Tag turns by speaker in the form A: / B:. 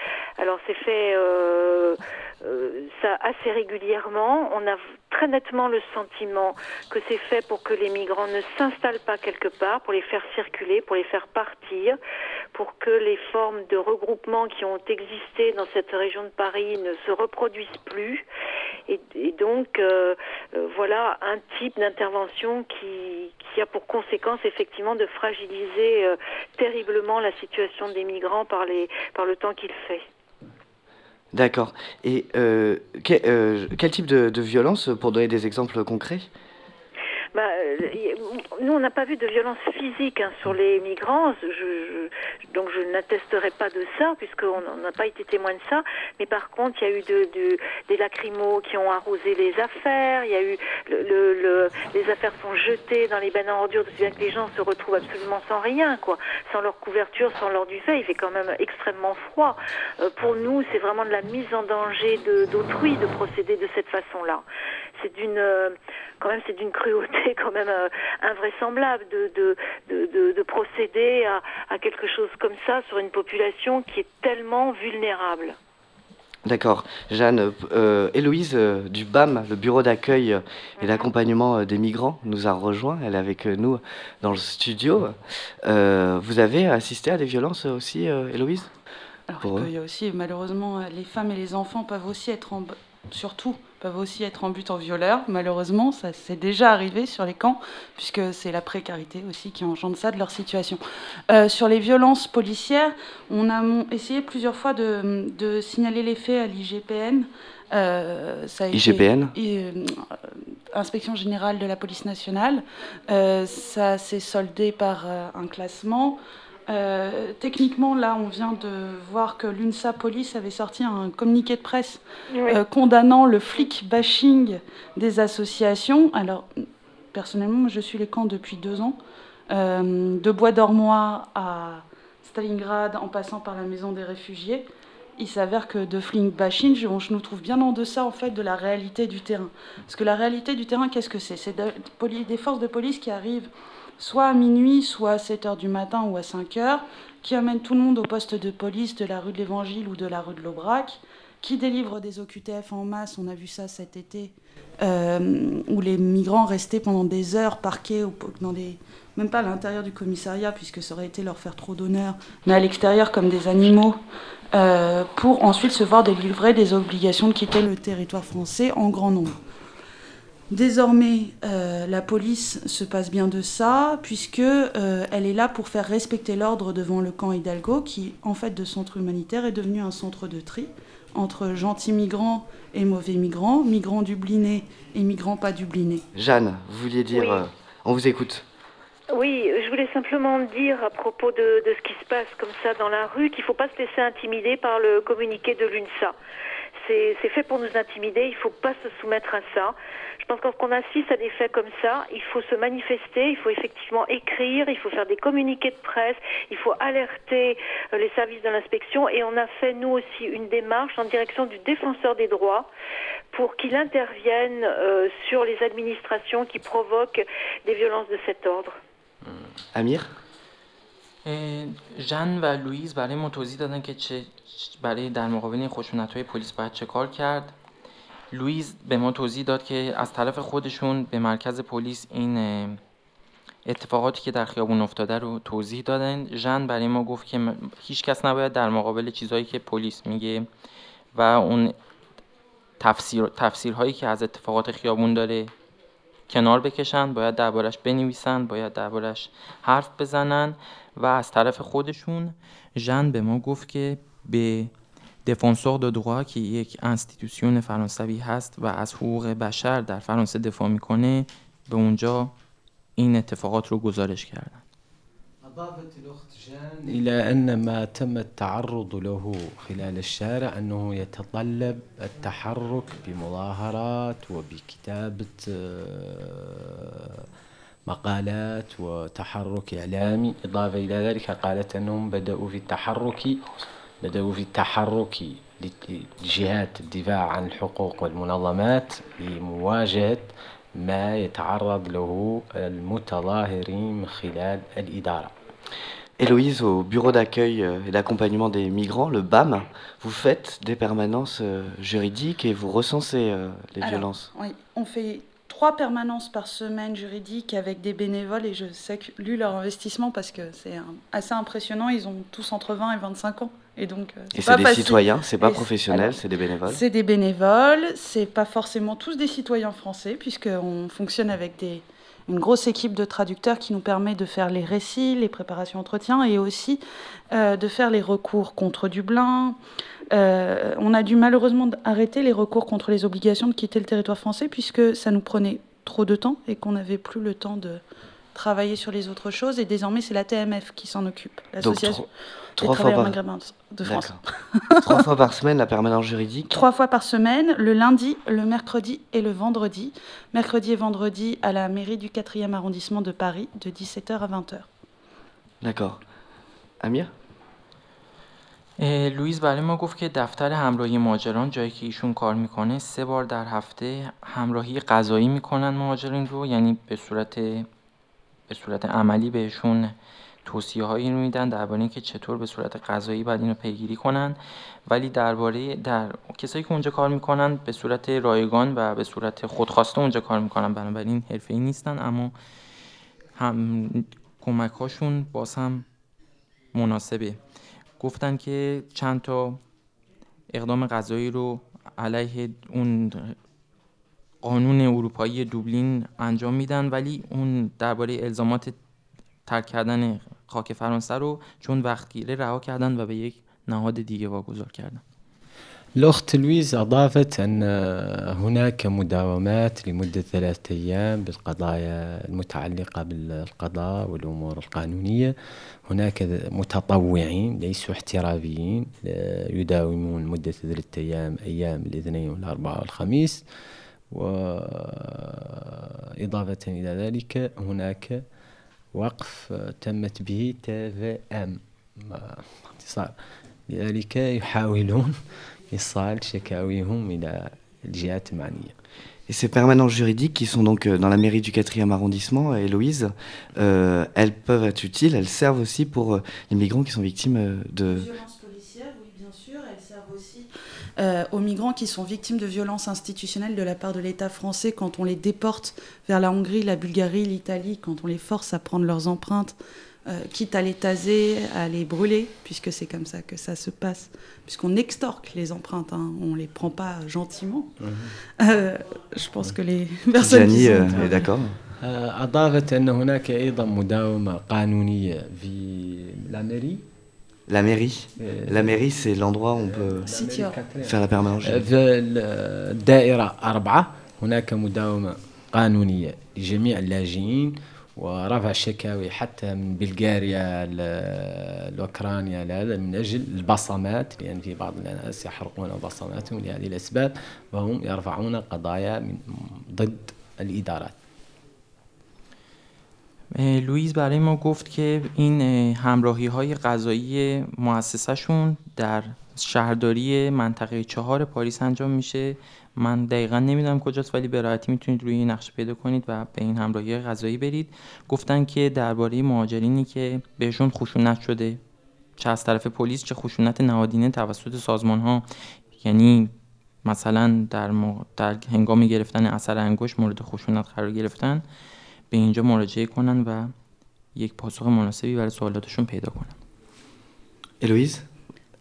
A: Alors c'est fait euh, euh, ça assez régulièrement. On a très nettement le sentiment que c'est fait pour que les migrants ne s'installent pas quelque part, pour les faire circuler, pour les faire partir, pour que les formes de regroupement qui ont existé dans cette région de Paris ne se reproduisent plus. Et, donc, euh, voilà un type d'intervention qui, qui a pour conséquence effectivement de fragiliser terriblement la situation des migrants par, les, par le temps qu'il fait.
B: D'accord. Et euh, euh, quel type de violence, pour donner des exemples concrets?
A: Bah, euh, nous, on n'a pas vu de violence physique hein, sur les migrants, je, je- donc je n'attesterai pas de ça, puisqu'on on n'a pas été témoin de ça. Mais par contre, il y a eu de, de- des lacrymos qui ont arrosé les affaires, il y a eu le, le- le- les affaires sont jetées dans les bennes à ordures, de bien que les gens se retrouvent absolument sans rien, quoi, sans leur couverture, sans leur duvet. Il fait quand même extrêmement froid. Euh, pour nous, c'est vraiment de la mise en danger d'autrui de procéder de cette façon-là. C'est d'une euh, quand même c'est d'une cruauté quand même euh, invraisemblable de, de, de, de, de procéder à, à quelque chose comme ça sur une population qui est tellement vulnérable.
B: D'accord. Jeanne, euh, Héloïse euh, du BAM, le bureau d'accueil et d'accompagnement euh, des migrants, nous a rejoint. Elle est avec nous dans le studio. Euh, vous avez assisté à des violences aussi, euh, Héloïse?
C: Alors, il y a aussi, malheureusement, les femmes et les enfants peuvent aussi être en, surtout, peuvent aussi être en but en violeur. Malheureusement, ça c'est déjà arrivé sur les camps, puisque c'est la précarité aussi qui engendre ça de leur situation. Euh, sur les violences policières, on a essayé plusieurs fois de, de signaler les faits à l'IGPN. Euh, ça a
B: IGPN
C: euh, Inspection générale de la police nationale. Ça s'est soldé par un classement. Euh, techniquement, là, on vient de voir que l'UNSA Police avait sorti un communiqué de presse euh, condamnant le flic bashing des associations. Alors, personnellement, moi, je suis les camps depuis deux ans, euh, de Bois d'Ormois à Stalingrad, en passant par la maison des réfugiés. il s'avère que de Flink Bashing, je, je nous trouve bien en deçà en fait de la réalité du terrain. Parce que la réalité du terrain, qu'est-ce que c'est? C'est des forces de police qui arrivent soit à minuit, soit à 7 h du matin ou à 5 h, qui amènent tout le monde au poste de police de la rue de l'Évangile ou de la rue de l'Aubrac, qui délivrent des OQTF en masse, on a vu ça cet été, euh, où les migrants restaient pendant des heures parqués dans des, même pas à l'intérieur du commissariat, puisque ça aurait été leur faire trop d'honneur, mais à l'extérieur comme des animaux, euh, pour ensuite se voir délivrer des obligations de quitter le territoire français en grand nombre. Désormais, euh, la police se passe bien de ça, puisque euh, elle est là pour faire respecter l'ordre devant le camp Hidalgo, qui, en fait, de centre humanitaire, est devenu un centre de tri entre gentils migrants et mauvais migrants, migrants dublinés et migrants pas dublinés.
B: Jeanne, vous vouliez dire, on vous écoute.
A: Oui, je voulais simplement dire à propos de, ce qui se passe comme ça dans la rue qu'il ne faut pas se laisser intimider par le communiqué de l'UNSA. C'est fait pour nous intimider, il ne faut pas se soumettre à ça pense que quand on assiste à des faits comme ça, il faut se manifester, il faut effectivement écrire, il faut faire des communiqués de presse, il faut alerter euh, les services de l'inspection. Et on a fait, nous aussi, une démarche en direction du défenseur des droits pour qu'il intervienne euh, sur les administrations qui provoquent des violences de cet ordre.
B: Hmm. Amir?
D: جن و لوئیس برای من توضیح دادن که چه برای در مقابل خشونت های پلیس باید چه کار کرد لویز به ما توضیح داد که از طرف خودشون به مرکز پلیس این اتفاقاتی که در خیابون افتاده رو توضیح دادن. ژن برای ما گفت که هیچ کس نباید در مقابل چیزهایی که پلیس میگه و اون تفسیر تفسیرهایی که از اتفاقات خیابون داره کنار بکشن باید دربارش بنویسن باید دربارش حرف بزنن و از طرف خودشون ژن به ما گفت که به دفانسور دو دروا که یک انستیتوسیون فرانسوی هست و از حقوق بشر در فرانسه دفاع می‌کنه به اونجا این اتفاقات رو گزارش کردن.
E: أضافت الأخت جان إلى أن ما تم التعرض له خلال الشارع أنه يتطلب التحرك بمظاهرات وبكتابة مقالات وتحرك إعلامي إضافة إلى ذلك قالت أنهم بدأوا في التحرك بدأوا في التحرك لجهات الدفاع عن الحقوق والمنظمات لمواجهة ما يتعرض له المتظاهرين من خلال الإدارة
B: Héloïse, au bureau d'accueil et d'accompagnement des migrants, le BAM, vous faites des permanences euh, juridiques et vous recensez euh, les violences.
C: Oui, on fait trois permanences par semaine juridiques avec des bénévoles et je sais que salue leur investissement parce que c'est euh, assez impressionnant. Ils ont tous entre 20 et 25 ans. Et donc,
B: et c'est des citoyens, c'est pas professionnel, c'est des bénévoles.
C: C'est des bénévoles, c'est pas forcément tous des citoyens français puisqu'on fonctionne avec des, une grosse équipe de traducteurs qui nous permet de faire les récits, les préparations d'entretien et aussi euh, de faire les recours contre Dublin. Euh, on a dû malheureusement arrêter les recours contre les obligations de quitter le territoire français puisque ça nous prenait trop de temps et qu'on n'avait plus le temps de travailler sur les autres choses. Et désormais, c'est la TMF qui s'en occupe, l'association
B: trois, fois par...
C: de France.
B: trois fois par semaine, la permanence juridique?
C: Trois fois par semaine, le lundi, le mercredi et le vendredi. Mercredi et vendredi à la mairie du 4e arrondissement de Paris, de 17h à 20h.
B: D'accord. Amir?
D: لوئیس برای ما گفت که دفتر همراهی مهاجران جایی که ایشون کار میکنه سه به صورت عملی بهشون توصیه هایی رو میدن درباره اینکه چطور به صورت غذایی باید اینو پیگیری کنن. ولی درباره در کسایی که اونجا کار می‌کنن به صورت رایگان و به صورت خودخواسته اونجا کار می‌کنن. بنابراین حرفه‌ای نیستن اما هم کمک هاشون باز هم مناسبه. گفتن که چند تا اقدام غذایی رو علیه اون قانون اروپایی دوبلین انجام میدن ولی اون درباره الزامات ترک کردن خاک فرانسه رو چون وقتگیره رها کردن و به یک نهاد دیگه واگذار کردن.
E: الأخت لويز أضافت أن هناك مداومات لمدة ثلاثة أيام بالقضايا المتعلقة بالقضاء والأمور القانونية. هناك متطوعين ليسوا احترافيين يداومون مدة ثلاثة أيام أيام الاثنين والأربعاء والخميس. وإضافة إلى ذلك هناك وقف تمت به تي ام باختصار لذلك يحاولون إيصال شكاويهم إلى الجهات المعنية
B: Et ces permanences juridiques qui sont donc euh, dans la mairie du 4e arrondissement, euh, Héloïse, euh, elles peuvent être utiles, elles servent aussi pour euh, les migrants qui sont victimes de
C: euh, aux migrants qui sont victimes de violences institutionnelles de la part de l'État français quand on les déporte vers la Hongrie, la Bulgarie, l'Italie, quand on les force à prendre leurs empreintes, euh, quitte à les taser, à les brûler, puisque c'est comme ça que ça se passe, puisqu'on extorque les empreintes, hein. on ne les prend pas gentiment. Mmh. Je pense que les personnes...
B: Est d'accord
E: أضافت أن هناك أيضا مداومة قانونية في la
B: La mairie. La mairie, c'est l'endroit où on peut faire la permanence.
E: في الدائرة أربعة هناك مداومة قانونية لجميع اللاجئين ورفع شكاوي حتى من بلغاريا ل- لأوكرانيا لهذا من أجل البصمات لأن في بعض الناس يحرقون بصماتهم لهذه الأسباب وهم يرفعون قضايا من ضد الإدارات
D: اه، لوئیس برای ما گفت که این همراهی های غذایی مؤسسهشون در شهرداری منطقه چهار پاریس انجام میشه. من دقیقا نمی‌دونم کجاست ولی به راحتی می‌تونید روی نقشه پیدا کنید و به این همراهی غذایی برید. گفتن که درباره مهاجرینی که بهشون خشونت شده چه از طرف پلیس چه خشونت نهادینه توسط سازمان ها یعنی مثلا در, در هنگام گرفتن اثر انگشت مورد خشونت قرار گرفتن. به اینجا مراجعه کنن و یک پاسخ مناسبی برای سوالاتشون پیدا
B: Héloïse